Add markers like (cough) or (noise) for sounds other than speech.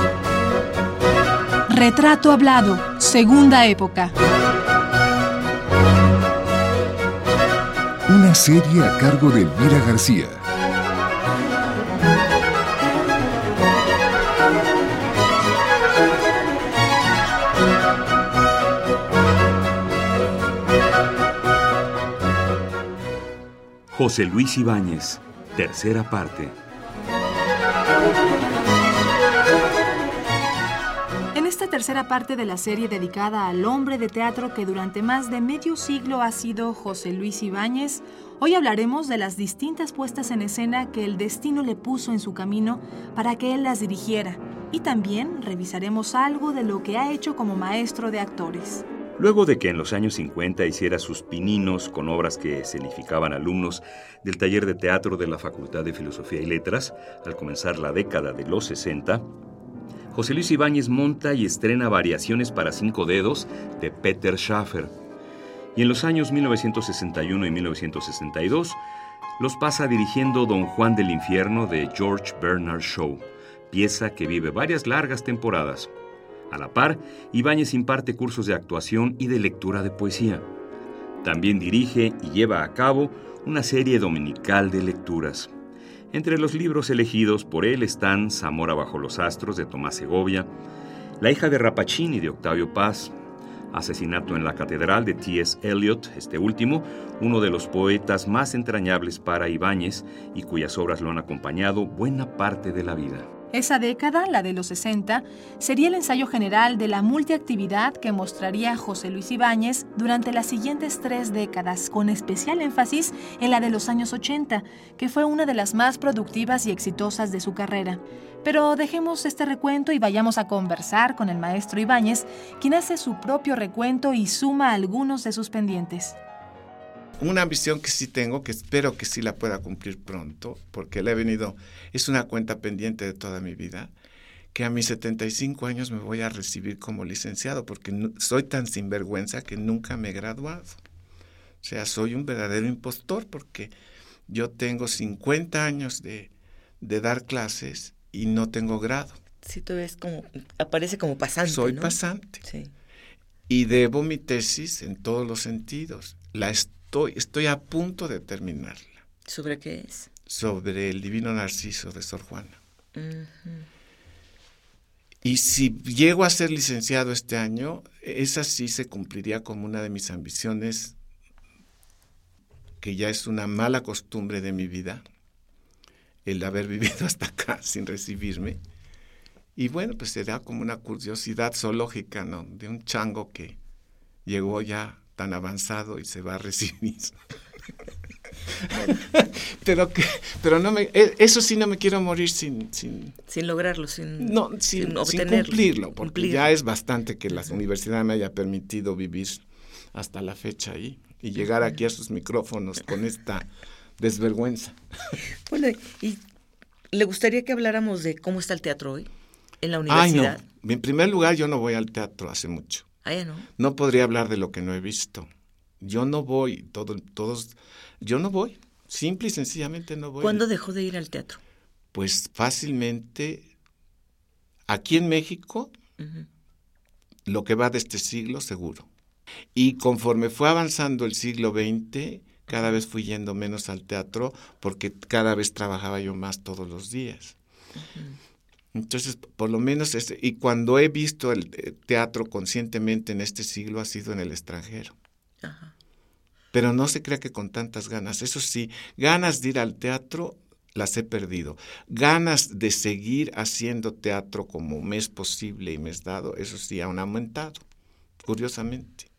Retrato Hablado, Segunda Época. Una serie a cargo de Elvira García. José Luis Ibáñez, tercera parte. En esta tercera parte de la serie dedicada al hombre de teatro que durante más de medio siglo ha sido José Luis Ibáñez, hoy hablaremos de las distintas puestas en escena que el destino le puso en su camino para que él las dirigiera, y también revisaremos algo de lo que ha hecho como maestro de actores. Luego de que en los años 50 hiciera sus pininos con obras que escenificaban alumnos del taller de teatro de la Facultad de Filosofía y Letras, al comenzar la década de los 60, José Luis Ibáñez monta y estrena Variaciones para cinco dedos de Peter Schaffer. Y en los años 1961 y 1962 los pasa dirigiendo Don Juan del Infierno de George Bernard Shaw, pieza que vive varias largas temporadas. A la par, Ibáñez imparte cursos de actuación y de lectura de poesía. También dirige y lleva a cabo una serie dominical de lecturas. Entre los libros elegidos por él están Zamora bajo los astros de Tomás Segovia, La hija de Rapacini de Octavio Paz, Asesinato en la Catedral de T.S. Eliot, este último, uno de los poetas más entrañables para Ibáñez y cuyas obras lo han acompañado buena parte de la vida. Esa década, la de los 60, sería el ensayo general de la multiactividad que mostraría José Luis Ibáñez durante las siguientes tres décadas, con especial énfasis en la de los años 80, que fue una de las más productivas y exitosas de su carrera. Pero dejemos este recuento y vayamos a conversar con el maestro Ibáñez, quien hace su propio recuento y suma algunos de sus pendientes una ambición que sí tengo, que espero que sí la pueda cumplir pronto, porque le he venido, es una cuenta pendiente de toda mi vida, que a mis 75 años me voy a recibir como licenciado, porque soy tan sinvergüenza que nunca me he graduado. O sea, soy un verdadero impostor, porque yo tengo 50 años de, de dar clases y no tengo grado. Sí, tú ves como, aparece como pasante. Soy pasante. Sí. Y debo mi tesis en todos los sentidos. La estoy, a punto de terminarla. ¿Sobre qué es? Sobre el divino Narciso de Sor Juana. Y si llego a ser licenciado este año, esa sí se cumpliría como una de mis ambiciones, que ya es una mala costumbre de mi vida, el haber (laughs) vivido hasta acá sin recibirme. Y bueno, pues será como una curiosidad zoológica, ¿no? De un chango que llegó ya tan avanzado y se va a recibir. (laughs) pero que, pero no me, e, eso sí no me quiero morir sin, sin, sin lograrlo, sin, no, sin, cumplirlo, porque ya es bastante que la universidad me haya permitido vivir hasta la fecha ahí y llegar aquí a sus micrófonos con esta desvergüenza. (laughs) Bueno, y le gustaría que habláramos de cómo está el teatro hoy en la universidad. En primer lugar, yo no voy al teatro hace mucho. Ah, no. no podría hablar de lo que no he visto. Yo no voy, todo, todos, yo no voy, simple y sencillamente no voy. ¿Cuándo dejó de ir al teatro? Pues fácilmente, aquí en México, lo que va de este siglo, seguro. Y conforme fue avanzando el siglo XX, cada vez fui yendo menos al teatro porque cada vez trabajaba yo más todos los días. Entonces, por lo menos, este, y cuando he visto el eh, teatro conscientemente en este siglo ha sido en el extranjero. Pero no se crea que con tantas ganas. Eso sí, ganas de ir al teatro las he perdido. Ganas de seguir haciendo teatro como me es posible y me es dado, eso sí, han aumentado, curiosamente.